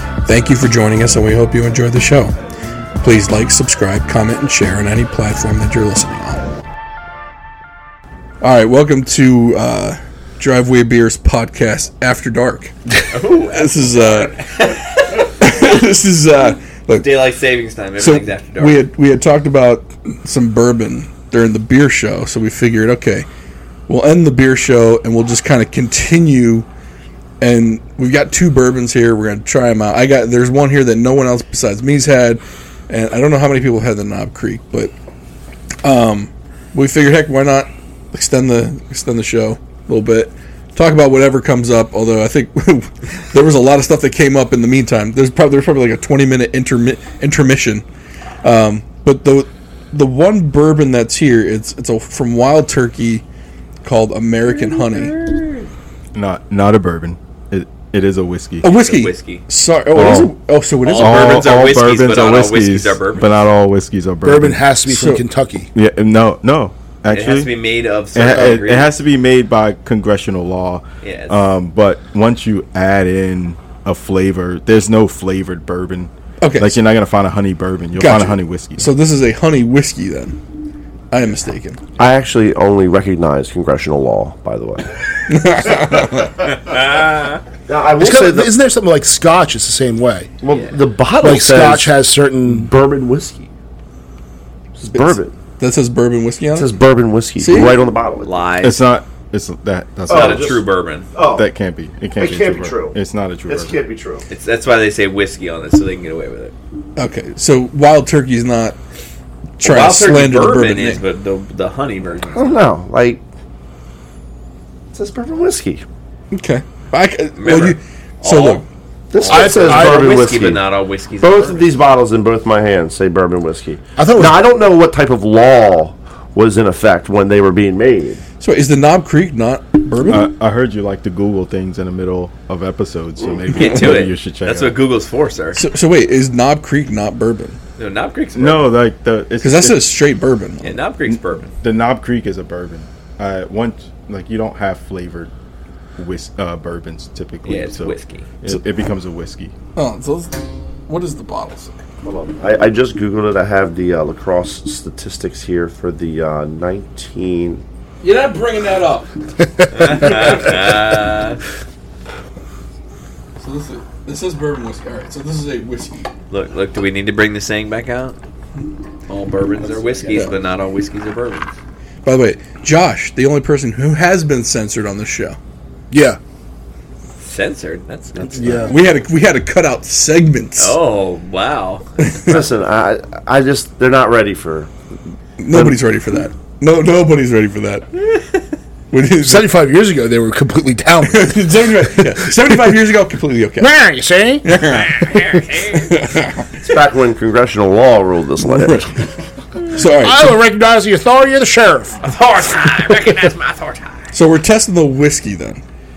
Thank you for joining us, and we hope you enjoy the show. Please like, subscribe, comment, and share on any platform that you're listening on. All right, welcome to uh, Driveway Beers podcast after dark. this is uh, this is uh, look. Daylight savings time. So Everything's after dark. we had we had talked about some bourbon during the beer show, so we figured, okay, we'll end the beer show and we'll just kind of continue. And we've got two bourbons here. We're gonna try them out. I got there's one here that no one else besides me's had, and I don't know how many people had the Knob Creek, but um, we figured, heck, why not extend the extend the show a little bit. Talk about whatever comes up. Although I think there was a lot of stuff that came up in the meantime. There's probably there's probably like a 20 minute intermi- intermission but the the one bourbon that's here, it's it's a, from Wild Turkey called American Honey. Not not a bourbon. It it is a whiskey. A whiskey. whiskey. Sorry. Oh, it is a, oh so it is a All bourbon. bourbons are whiskeys, but not all whiskeys are bourbon. But not all whiskeys are bourbon. Bourbon has to be from So- Kentucky. yeah, no, no. Actually, it has to be made of it, certain ha- it- it ingredients. has to be made by congressional law. Yes. Um, but once you add in a flavor, there's no flavored bourbon. Okay. Like you're not gonna find a honey bourbon. You'll find Gotcha. a honey whiskey. So this is a honey whiskey then. I am mistaken. I actually only recognize congressional law, by the way. now, I will It's kinda- say the, isn't there something like Scotch? It's the same way. well, the bottle Like says Scotch has certain. bourbon whiskey. It says bourbon. That says bourbon whiskey on It it. says bourbon whiskey See? right on the bottle. lies. it's not. It's that. It's That's not not a a, just- true bourbon. Oh, that can't be. It can't, It be, a can't be bourbon. true. It's not a true. bourbon. be true. It's, that's why they say whiskey on it, so they can get away with it. Okay. So Wild Turkey's not trying Wild to Turkey slander bourbon, the bourbon is, name. but the, the honey version. I don't know. Oh, Like, it says bourbon whiskey. Okay. I, c- well, Remember, you, so all- look, This I- one says I- All bourbon whiskey, whiskey. but not all whiskeys. are both bourbon. of these bottles in both my hands say bourbon whiskey. I thought it was- now, I don't know what type of law was in effect when they were being made. so is the Knob Creek not bourbon? I, I heard you like to Google things in the middle of episodes, so maybe, Get to maybe it. you should check. That's it what Google's for, sir. so, so wait, is Knob Creek not bourbon? No, Knob Creek's bourbon. No, like the it's, Because that it's- says straight bourbon. Yeah, Knob Creek's bourbon. the Knob Creek is a bourbon. Uh, once like you don't have flavored whis- uh, bourbons typically. Yeah, it's whiskey. It, it becomes a whiskey. Oh, so let's- what does the bottle say? Hold on. I, I just googled it. I have the uh, lacrosse statistics here for the uh, 19. You're not bringing that up. Uh, so this is this is bourbon whiskey. All right, so this is a whiskey. Look, look. Do we need to bring the saying back out? All bourbons are whiskeys, yeah. but not all whiskeys are bourbons. By the way, Josh, the only person who has been censored on this show, Yeah. Censored. That's that's. Yeah. we had a, we had to cut out segments. Oh wow. Listen, I I just they're not ready for. Nobody's ready for that. No, nobody's ready for that. When you- 75 years ago, they were completely down. with it. 75, yeah, 75 years ago, completely okay. Nah, you see? It's back when congressional law ruled this land. So, all right, I will recognize the authority of the sheriff. Oh. so, so we're testing the whiskey then.